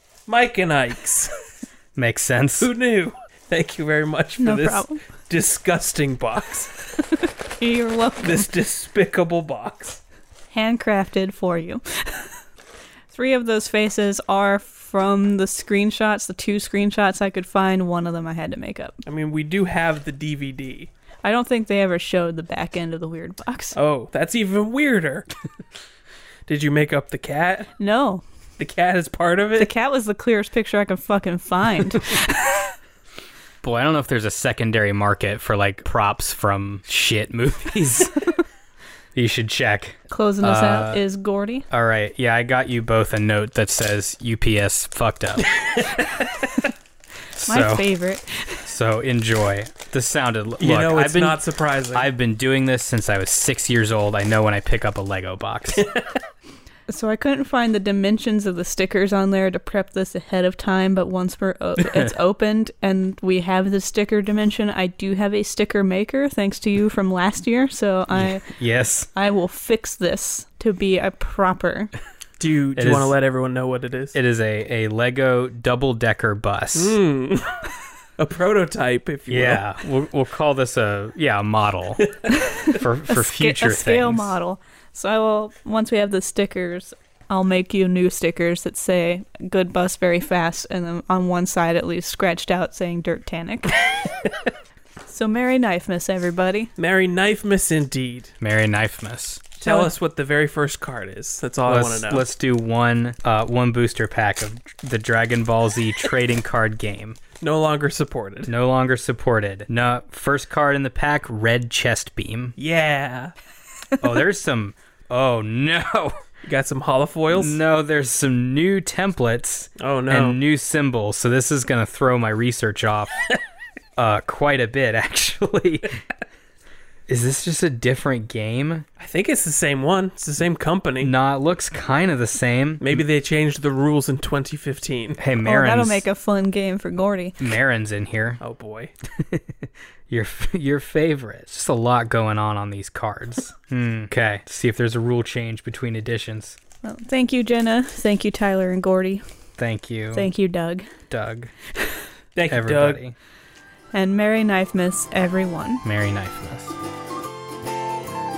Mike and Ike's. Makes sense. Who knew? Thank you very much for No this problem. disgusting box. You're welcome. this despicable box. handcrafted for you. Three of those faces are from the screenshots, the two screenshots I could find. One of them I had to make up. I mean, we do have the DVD. I don't think they ever showed the back end of the weird box. Oh, that's even weirder. Did you make up the cat? No, The cat is part of the it? cat was the clearest picture I could fucking find. Boy, I don't know if there's a secondary market for like props from shit movies. you should check. Closing us out Uh, is Gordy. All right. Yeah, I got you both a note that says UPS fucked up. My so, favorite. so enjoy. This sounded. Look, you know, it's I've been, not surprising. I've been doing this since I was six years old. I know when I pick up a Lego box. So I couldn't find the dimensions of the stickers on there to prep this ahead of time, but once we're o- it's opened and we have the sticker dimension, I do have a sticker maker thanks to you from last year, so I yes. I will fix this to be a proper. do you, It do you want to is- let everyone know what it is? It is a, a Lego double decker bus. Mm. A prototype, if you will. Yeah, we'll, we'll call this a yeah a model for for a sca- future a scale things. model. So I will once we have the stickers, I'll make you new stickers that say "Good Bus Very Fast" and then on one side at least scratched out saying "Dirt Tannic." so Merry Knife Miss everybody. Mary Knife Miss, indeed. Mary Knifemas. Tell Tell- us what the very first card is. That's all I want Let's, to know. let's do one uh, one booster pack of the Dragon Ball Z trading card game. No longer supported. No longer supported. No first card in the pack, red chest beam. Yeah. Oh, there's some. Oh no, You got some holofoils? no, there's some new templates. Oh, no. and new symbols. So this is gonna throw my research off uh, quite a bit, actually. is this just a different game? I think it's the same one. It's the same company. Nah, it looks kind of the same. Maybe they changed the rules in 2015. Hey, Oh, Marin's, that'll make a fun game for Gordy. Marin's in here. Oh boy. Your your favorite. Just a lot going on on these cards. hmm. Okay, see if there's a rule change between editions. Well, thank you, Jenna. Thank you, Tyler and Gordy. Thank you, Thank you, Doug. Doug. Thank you, Doug. Everybody, And Merry Knife Miss everyone. Merry Knifemas.